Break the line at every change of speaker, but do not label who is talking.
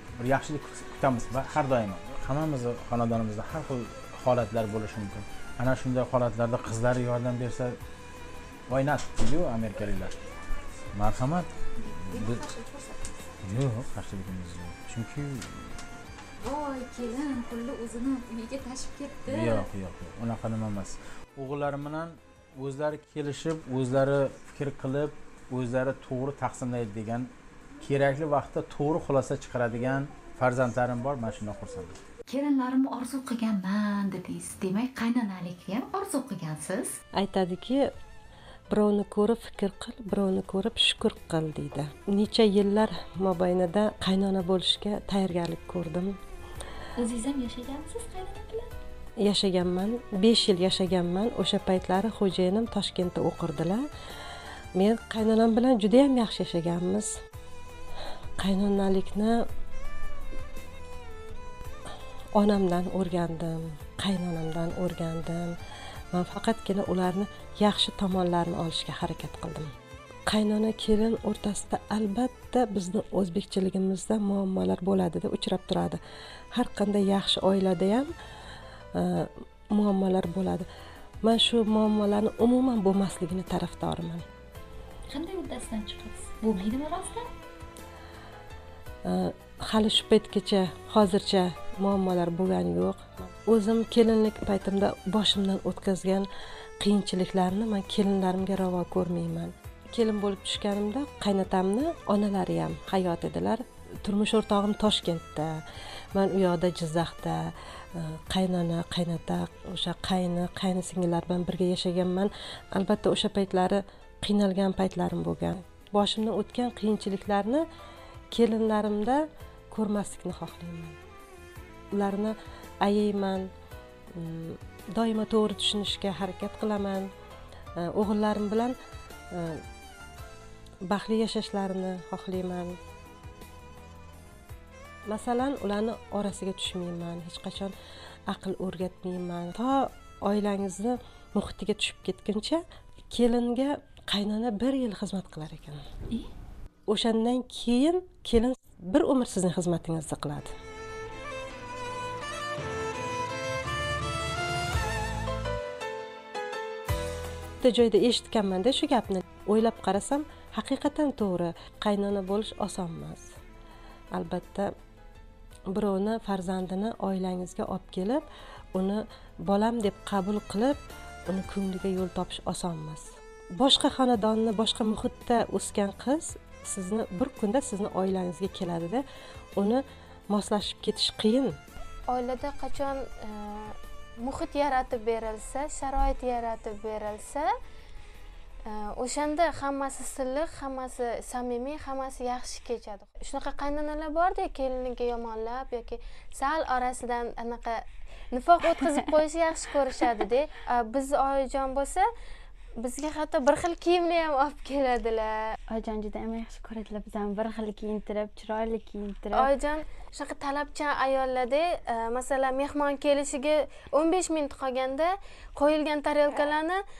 bir yaxshilik kut- kutamiz va har doim hammamizni xonadonimizda har xil holatlar bo'lishi mumkin ana shunday holatlarda qizlari yordam bersa why not deydiyu amerikaliklar. Marhamat. Yo'q qarshiligimiz yo'q. Chunki
voy kelin pulni o'zini uyiga tashib ketdi.
Yo'q yo'q yo'q. Unaqa nima emas. O'g'illarim bilan o'zlari kelishib o'zlari fikr qilib o'zlari to'g'ri taqsimlaydi degan kerakli vaqtda to'g'ri xulosa chiqaradigan farzandlarim bor. Man shundan xursandman
kelinlarimni orzu qilganman dedingiz. Demak qaynanalikni ham orzu qilgansiz.
Aytadiki birovni ko'rib fikr qil birovni ko'rib shukur qil deydi. Necha yillar mobaynida qaynona bo'lishga tayyorgarlik ko'rdim.
O'zingiz ham yashaganmisiz qaynona bilan?
Yashaganman besh yil yashaganman. O'sha paytlari xo'jayinim toshkentda o'qirdilar. Men qaynonam bilan judayam yaxshi yashaganmiz. Qaynonalikni onamdan o'rgandim qaynonamdan o'rgandim. Man faqatgina ularni yaxshi tomonlarini olishga harakat qildim. Qaynona kelin o'rtasida albatta bizni o'zbekchiligimizda muammolar bo'ladida uchrab turadi. Har qanday yaxshi oilada ham e, muammolar bo'ladi. Man shu muammolarni umuman bo'lmasligini tarafdoriman.
Qanday uddasidan chiqasiz bo'lmaydimi rostdan?
Э, hali shu paytgacha hozircha muammolar bo'lgani yo'q. O'zim kelinlik paytimda boshimdan o'tkazgan qiyinchiliklarni man kelinlarimga ravo ko'rmayman. Kelin bo'lib tushganimda qaynotamni onalari ham hayot edilar. Turmush o'rtog'im toshkentda man u yoqda jizzaxda e, qaynona qaynota o'sha qayni qayni singillar bilan birga yashaganman. Albatta o'sha paytlari qiynalgan paytlarim bo'lgan. Boshimdan o'tgan qiyinchiliklarni kelinlarimda ko'rmaslikni xohlayman. Ularni ayayman e, doimo to'g'ri tushunishga harakat qilaman. E, o'g'illarim bilan e, baxtli yashashlarini xohlayman. Masalan ularni orasiga tushmayman hech qachon aql o'rgatmayman. To oilangizni muhitiga tushib ketguncha kelinga qaynona bir yil xizmat qilar ekan. O'shandan keyin kelin bir umr sizni xizmatingizni qiladi. Bitta joyda eshitganmanda shu gapni. O'ylab qarasam haqiqatan to'g'ri qaynona bo'lish oson emas. Albatta birovni farzandini oilangizga olib kelib uni bolam deb qabul qilib uni ko'ngliga yo'l topish oson emas. Boshqa xonadonni boshqa muhitda o'sgan qiz sizni bir kunda sizni oilangizga keladida uni moslashib ketish qiyin.
Oilada qachon e, muhit yaratib berilsa sharoit yaratib berilsa e, o'shanda hammasi silliq hammasi samimiy hammasi yaxshi kechadi. Shunaqa qaynonalar borda keliniga yomonlab yoki sal orasidan anaqa nifoq o'tkazib qo'yishni yaxshi ko'rishadida A, bizni oyijon bo'lsa bizga hatto bir xil kiyimni ham olib keladilar.
Oyijon juda ham yaxshi ko'radilar bizani bir xil kiyintirib chiroyli kiyintirib.
Oyijon shunaqa talabchan ayollarda e, masalan mehmon kelishiga o'n besh minut qolganda qo'yilgan tarelkalarni